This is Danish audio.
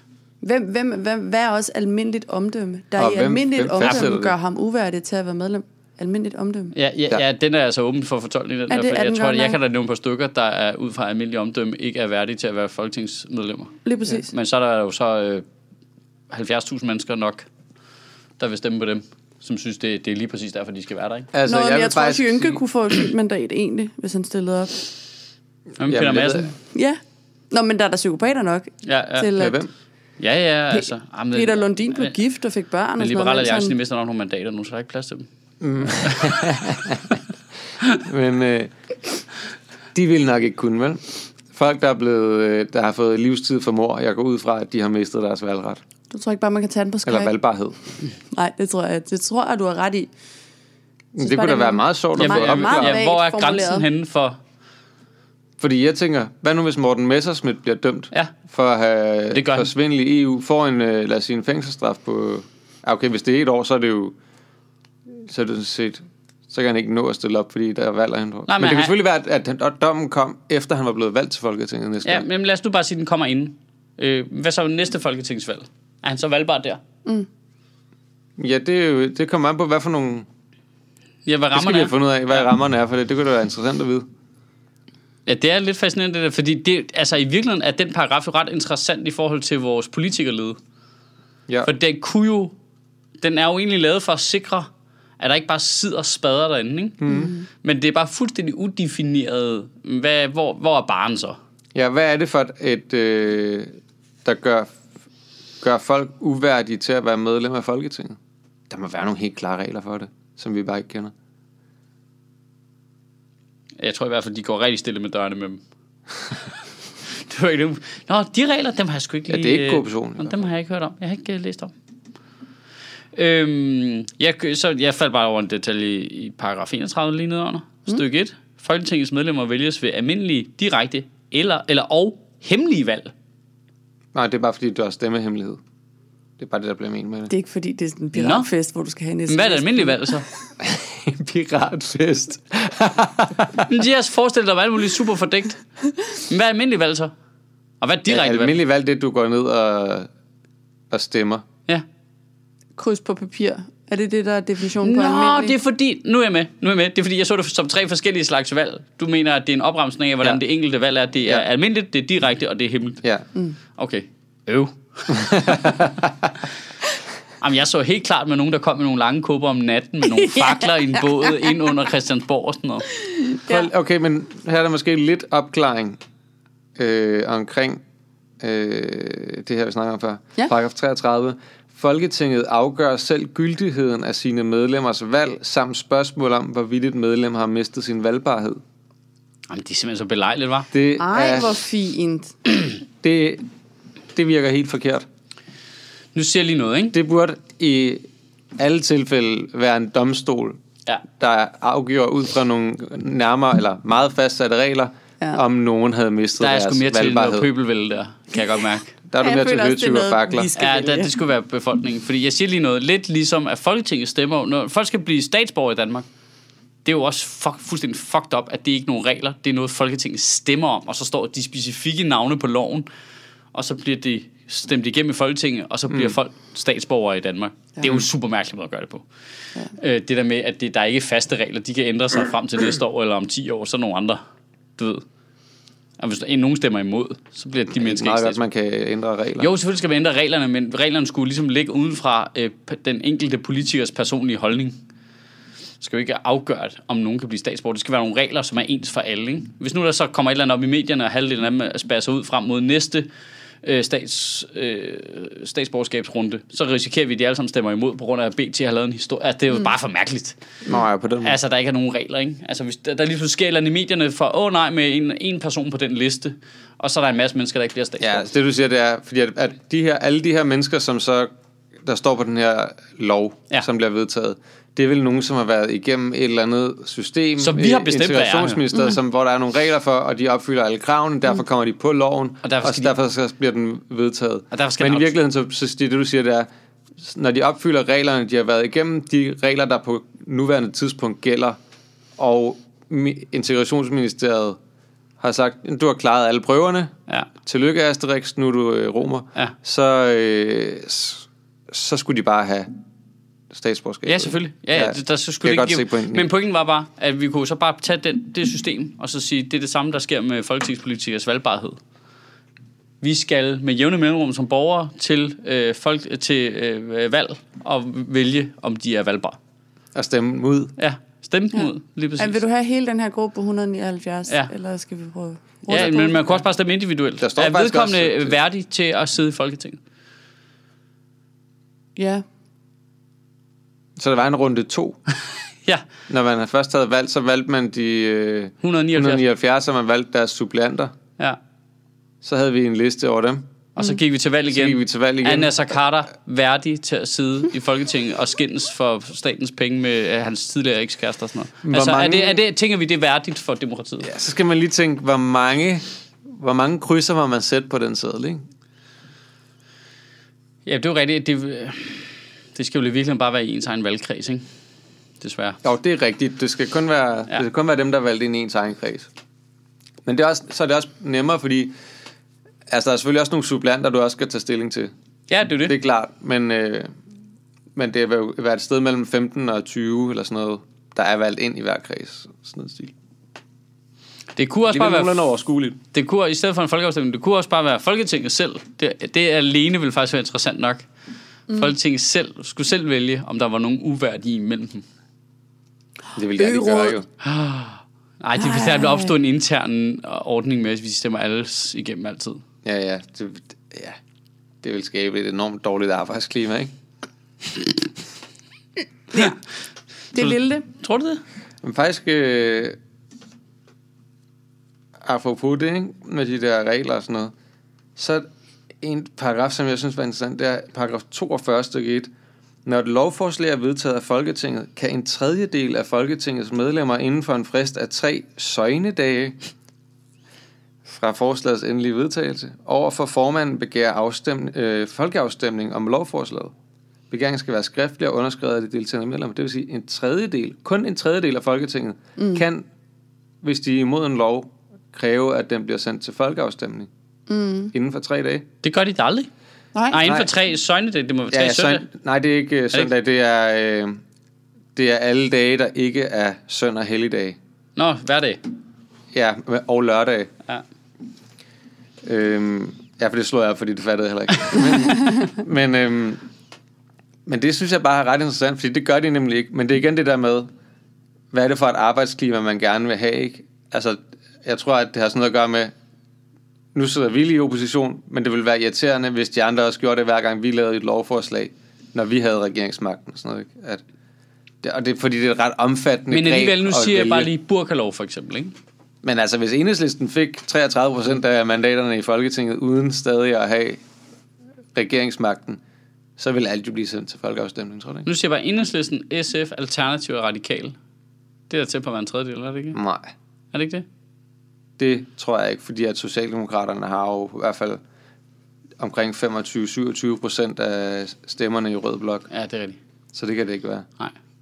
Hvem, hvem, hvem, hvad er også almindeligt omdømme? Der Og i hvem- almindeligt hvem omdømme fastsætter det? gør ham uværdig til at være medlem. Almindeligt omdømme. Ja, ja, ja. Ja. ja, den er altså åben for fortolkning. Den Er er det- det, er jeg den tror, godt at jeg nok? kan da nævne et par stykker, der er ud fra almindelig omdømme ikke er værdige til at være folketingsmedlemmer. Lige præcis. Men så er der jo så øh, 70.000 mennesker nok, der vil stemme på dem, som synes, det, det er lige præcis derfor, de skal være der, ikke? Altså, Altså, Nå, jeg, vil jeg tror, at faktisk Jynke sige- kunne få et sygt mandat egentlig, hvis han stillede op. Jamen, Peter Jamen, det ved Madsen. jeg. Ja. Nå, men der er da psykopater nok. Ja, ja. Til, Ja, at hvem? ja, ja, altså. Jamen, Peter Lundin blev men- gift og fik børn. Men og sådan noget, Liberale Alliance, de sådan- mister nok nogle mandater nu, så der er ikke plads til dem. Men øh, de vil nok ikke kunne, vel? Folk, der, er blevet, øh, der har fået livstid for mor, jeg går ud fra, at de har mistet deres valgret. Du tror ikke bare, man kan tage den på Skype? Eller valgbarhed. Nej, det tror jeg, det tror jeg, du har ret i. Det, bare, kunne da det er være meget sjovt at meget- få meget opklaret. vagt ja, hvor er formuleret. grænsen henne for... Fordi jeg tænker, hvad nu hvis Morten Messerschmidt bliver dømt Ja. for at have Det gør han. for svindel i EU, får en, øh, lad os sige, en fængselsstraf på... Ah, Okay, hvis det er et år, så er det jo... Så er det sådan set... Så kan han ikke nå at stille op, fordi der er valg af hende. Men, men det men kan han- selvfølgelig være, at, at, han- at dommen kom, efter han var blevet valgt til Folketinget næste Ja, gang. men lad os nu bare sige, at den kommer inden. Øh, hvad så næste folketingsvalg? Er han så valgbar der? Ja, det, er jo- det kommer an på, hvad for nogle... Ja, hvad Det skal rammerne vi er. have fundet ud af, hvad rammerne er for det. Det kunne da være interessant at vide. Ja, det er lidt fascinerende, det der, fordi det, altså, i virkeligheden er den paragraf jo ret interessant i forhold til vores politikerlede. Ja. For den kunne jo, den er jo egentlig lavet for at sikre, at der ikke bare sidder spader derinde, ikke? Mm. Men det er bare fuldstændig udefineret, hvad, hvor, hvor er barnet så? ja, hvad er det for et, et øh, der gør, gør folk uværdige til at være medlem af Folketinget? Der må være nogle helt klare regler for det, som vi bare ikke kender. Jeg tror i hvert fald, de går rigtig stille med dørene med dem. det var ikke nogen- Nå, de regler, dem har jeg sgu ikke Ja, lige... det er ikke øh, korruption, i hvert Nå, fald. dem har jeg ikke hørt om. Jeg har ikke øh, læst om. Øhm, jeg, kø- så jeg faldt bare over en detalje i, i paragraf 31 lige nedenunder. Mm. Stykke 1. Folketingets medlemmer vælges ved almindelige, direkte eller, eller og hemmelige valg. Nej, det er bare fordi, du har stemmehemmelighed. Det er bare det, der bliver ment med det. Det er ikke fordi, det er sådan en piratfest, hvor du skal have en Men hvad er det almindelige valg så? Piratfest. Men de har forestillet dig, at alt muligt super fordækt. Men hvad er almindelige valg så? Og hvad er Ja, direkte valg? almindelig valg, det er, du går ned og, og stemmer. Ja. Kryds på papir. Er det det, der er definitionen på Nå, almindelig? det er fordi, nu er jeg med, nu er jeg med. Det er fordi, jeg så det som tre forskellige slags valg. Du mener, at det er en opremsning af, hvordan ja. Ja. det enkelte valg er. Det er ja. Ja. almindeligt, det er direkte, og det er hemmeligt. Ja. Okay. Øv. Jamen, jeg så helt klart med nogen, der kom med nogle lange kupper om natten, med nogle fakler i en båd ind under Christiansborg og sådan noget. Prøv, okay, men her er der måske lidt opklaring øh, omkring øh, det her, vi snakker om før. Ja. Paragraf 33. Folketinget afgør selv gyldigheden af sine medlemmers valg, samt spørgsmål om, hvorvidt et medlem har mistet sin valgbarhed. Jamen, det er simpelthen så belejligt, var. Det, Ej, er, hvor fint. det, det virker helt forkert. Nu siger jeg lige noget, ikke? Det burde i alle tilfælde være en domstol, Ja. der afgiver ud fra nogle nærmere eller meget fastsatte regler, Ja. ja. om nogen havde mistet Der er jeg deres sgu mere til valgbarhed. noget pøbelvælde der, kan jeg godt mærke. der er du Ja, jeg mere til føler også, det er højtyve noget, og fakler. vi skal Ja, vælge. der, det skulle være befolkningen. Fordi jeg siger lige noget, lidt ligesom at Folketinget stemmer, når folk skal blive statsborger i Danmark, det er jo også fuck, fuldstændig fucked up, at det ikke er nogen regler, det er noget Folketinget stemmer om, og så står de specifikke navne på loven, og så bliver det stemt igennem i Folketinget, og så bliver Mm. folk statsborgere i Danmark. Det er jo en super mærkelig måde at gøre det på. Ja. Øh, det der med, at det, der er ikke er faste regler, de kan ændre sig frem til næste år, eller om 10 år, så er nogle andre, du ved. Og hvis der, nogen stemmer imod, så bliver de Det er mennesker ikke meget statsborgere. godt, man kan ændre regler. Jo, selvfølgelig skal man ændre reglerne, men reglerne skulle ligesom ligge uden fra øh, p- den enkelte politikers personlige holdning. Det skal jo ikke afgøre, om nogen kan blive statsborger. Det skal være nogle regler, som er ens for alle. Ikke? Hvis nu der så kommer et eller andet op i medierne, og halvdelen af dem spærer sig ud frem mod næste øh, stats, øh, statsborgerskabsrunde, så risikerer vi, at de alle sammen stemmer imod, på grund af, at BT har lavet en historie. Altså, det er jo mm. bare for mærkeligt. Nå ja, på den måde. Altså, der ikke er nogen regler, ikke? Altså, hvis der, der lige pludselig sker et eller andet i medierne for, åh nej, med en, en person på den liste, og så er der en masse mennesker, der ikke bliver statsborger. Ja, altså det du siger, det er, fordi at, at de her, alle de her mennesker, som så, der står på den her lov, Ja. ja. som bliver vedtaget, det er vel nogen, som har været igennem et eller andet system. Som vi har i bestemt, hvad er. Mhm. Integrationsministeriet, som, hvor der er nogle regler for, og de opfylder alle kravene, derfor kommer de på loven, Og og derfor derfor, og skal de- derfor så bliver den vedtaget. Og derfor skal Men den i op- virkeligheden, så, så det det du siger, det er, når de opfylder reglerne, de har været igennem, de regler, der på nuværende tidspunkt gælder, og mi- Integrationsministeriet har sagt, du har klaret alle prøverne, Ja. tillykke Asterix, nu er du øh, romer, Ja. så, øh, s- så skulle de bare have statsborgerskab. Ja, selvfølgelig. Ja, ja. Der, der skulle jeg det kan ikke godt se give... pointen. Men pointen var bare, at vi kunne så bare tage den, det system, og så sige, det er det samme, der sker med folketingspolitikers valgbarhed. Vi skal med jævne mellemrum som borgere til, øh, folk, til øh, valg og vælge, om de er valgbare. Og stemme dem ud. Ja, stemme dem Ja. ud, lige præcis. Ja, vil du have hele den her gruppe på 179, Ja. ja. eller skal vi prøve? Ja, men man kunne også bare stemme individuelt. Der står er faktisk vedkommende også- øh, værdig til at sidde i Folketinget? Ja, Så der var en runde to. Ja, Når man først havde valgt, så valgte man de øh, 179. 179, og man valgte deres suppleanter. Ja. Så havde vi en liste over dem. Og Mm. så gik vi til valg igen. Så gik vi til valg igen. Er Nasser Carter værdig til at sidde i Folketinget og skændes for statens penge med øh, hans tidligere ekskærester og sådan noget? Hvor altså, er, mange- det, er det, tænker vi, det er værdigt for demokratiet? Ja, så skal man lige tænke, hvor mange, hvor mange krydser var man sæt på den sædel, ikke? Ja, det er jo rigtigt. Det, øh, det skal jo virkelig bare være i ens egen valgkreds, ikke? Desværre. Jo, det er rigtigt. Det skal kun være, ja. Ja. det skal kun være dem, der er valgt ind i ens egen kreds. Men det er også, så er det også nemmere, fordi altså, der er selvfølgelig også nogle supplanter, du også skal tage stilling til. Ja, det er jo det. Det er klart, men, øh, men det vil jo være et sted mellem 15 og 20 eller sådan noget, der er valgt ind i hver kreds. Sådan noget stil. Det kunne også Det er bare være... nogenlunde overskueligt. Det kunne, i stedet for en folkeafstemning, det kunne også bare være Folketinget selv. Det, det alene ville faktisk være interessant nok. Mm. Folketinget selv skulle selv vælge, om der var nogen uværdige imellem dem. Det vil det, de Ø-råd. gøre jo. Nej, det ville der ville opstå en intern øh, ordning med, at vi stemmer alle s- igennem altid. Ja, ja. Det, ja. det vil skabe et enormt dårligt arbejdsklima, ikke? det ville det. Tror du det? Men faktisk, øh, apropos det, ikke? med de der regler og sådan noget, så en paragraf, som jeg synes var interessant, det er paragraf 42 stykke 1. Når et lovforslag er vedtaget af Folketinget, kan en tredjedel af Folketingets medlemmer inden for en frist af tre søgnedage fra forslagets endelige vedtagelse over for formanden begære afstem, øh, folkeafstemning om lovforslaget. Begæringen skal være skriftlig og underskrevet af de deltagende medlemmer. Det vil sige, en tredjedel, kun en tredjedel af Folketinget, mm. kan, hvis de er imod en lov, kræve, at den bliver sendt til folkeafstemning mm. inden for tre dage. Det gør de da aldrig. Nej, Nej, inden for Nej. tre søgnedage. Det må være tre Ja, ja, søndage. søn, nej, det er ikke uh, søndag, det er, øh, det er alle dage, der ikke er søn og helligdag. Nå, hverdag. Ja, og lørdag. Ja. Øhm, ja, for det slog jeg op, fordi det fattede jeg heller ikke. men, men, øhm, men det synes jeg bare er ret interessant, fordi det gør de nemlig ikke. Men det er igen det der med, hvad er det for et arbejdsklima, man gerne vil have, ikke? Altså, jeg tror, at det har sådan noget at gøre med, nu sidder vi lige i opposition, men det ville være irriterende, hvis de andre også gjorde det, hver gang vi lavede et lovforslag, når vi havde regeringsmagten og sådan noget, ikke? At, det, og det er fordi, det er et ret omfattende Men greb alligevel, nu at siger jeg vælge. bare lige burkalov for eksempel, ikke? Men altså, hvis enhedslisten fik 33 procent af mandaterne i Folketinget, uden stadig at have regeringsmagten, så vil alt jo blive sendt til folkeafstemning, tror du ikke? Nu siger jeg bare enhedslisten, SF, Alternativ og Radikal. Det er der til på at være en tredjedel, er det ikke? Nej, Er det ikke det? det tror jeg ikke, fordi at Socialdemokraterne har jo i hvert fald omkring 25-27 procent af stemmerne i Rød Blok, Ja, det er rigtigt. så det kan det ikke være. Nej.